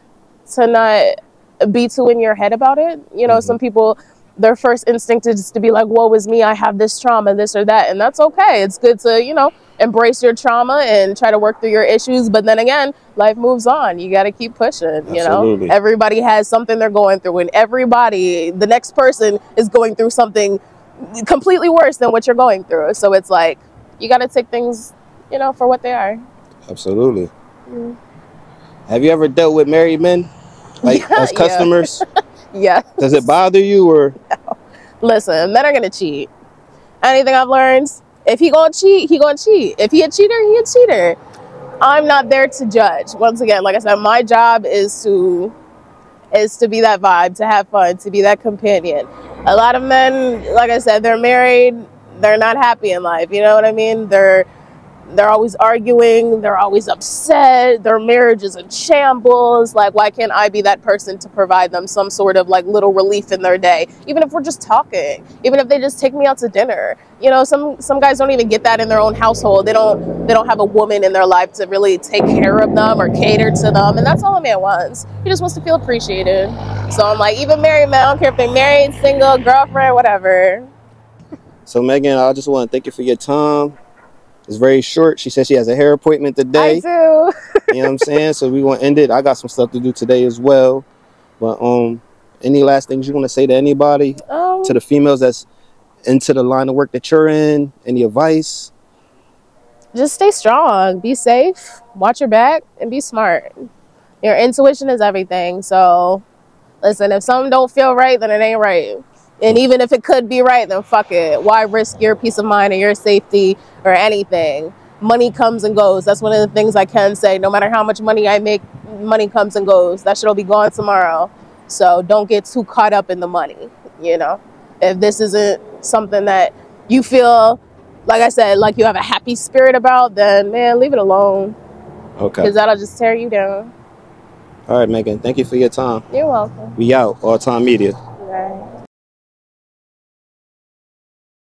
to not be too in your head about it. You know, Mhm. some people their first instinct is to be like, "Woe is me! I have this trauma, this or that," and that's okay. It's good to you know embrace your trauma and try to work through your issues. But then again, life moves on. You got to keep pushing. You know, everybody has something they're going through, and everybody, the next person is going through something completely worse than what you're going through. So it's like you got to take things, you know, for what they are. Absolutely. Mm. Have you ever dealt with married men, like Yeah, as customers? Yeah. Does it bother you or? Listen, men are gonna cheat. Anything I've learned, if he gonna cheat, he gonna cheat. If he a cheater, he a cheater. I'm not there to judge. Once again, like I said, my job is to is to be that vibe, to have fun, to be that companion. A lot of men, like I said, they're married, they're not happy in life. You know what I mean? They're they're always arguing, they're always upset, their marriage is in shambles. Like, why can't I be that person to provide them some sort of like little relief in their day? Even if we're just talking, even if they just take me out to dinner. You know, some some guys don't even get that in their own household. They don't they don't have a woman in their life to really take care of them or cater to them. And that's all a man wants. He just wants to feel appreciated. So I'm like, even married men, I don't care if they're married, single, girlfriend, whatever. So Megan, I just want to thank you for your time. It's very short. She said she has a hair appointment today. I do. you know what I'm saying? So we want to end it. I got some stuff to do today as well. But um, any last things you want to say to anybody, Um, to the females that's into the line of work that you're in? Any advice? just stay strong, be safe, watch your back, and be smart. Your intuition is everything. So, listen, if something don't feel right, then it ain't right. And even if it could be right, then fuck it. Why risk your peace of mind or your safety or anything? Money comes and goes. That's one of the things I can say. No matter how much money I make, money comes and goes. That shit'll be gone tomorrow. So don't get too caught up in the money. You know, if this isn't something that you feel like I said, like you have a happy spirit about, then man, leave it alone Okay. because that'll just tear you down. All right, Megan. Thank you for your time. You're welcome. We out. All time media. Right.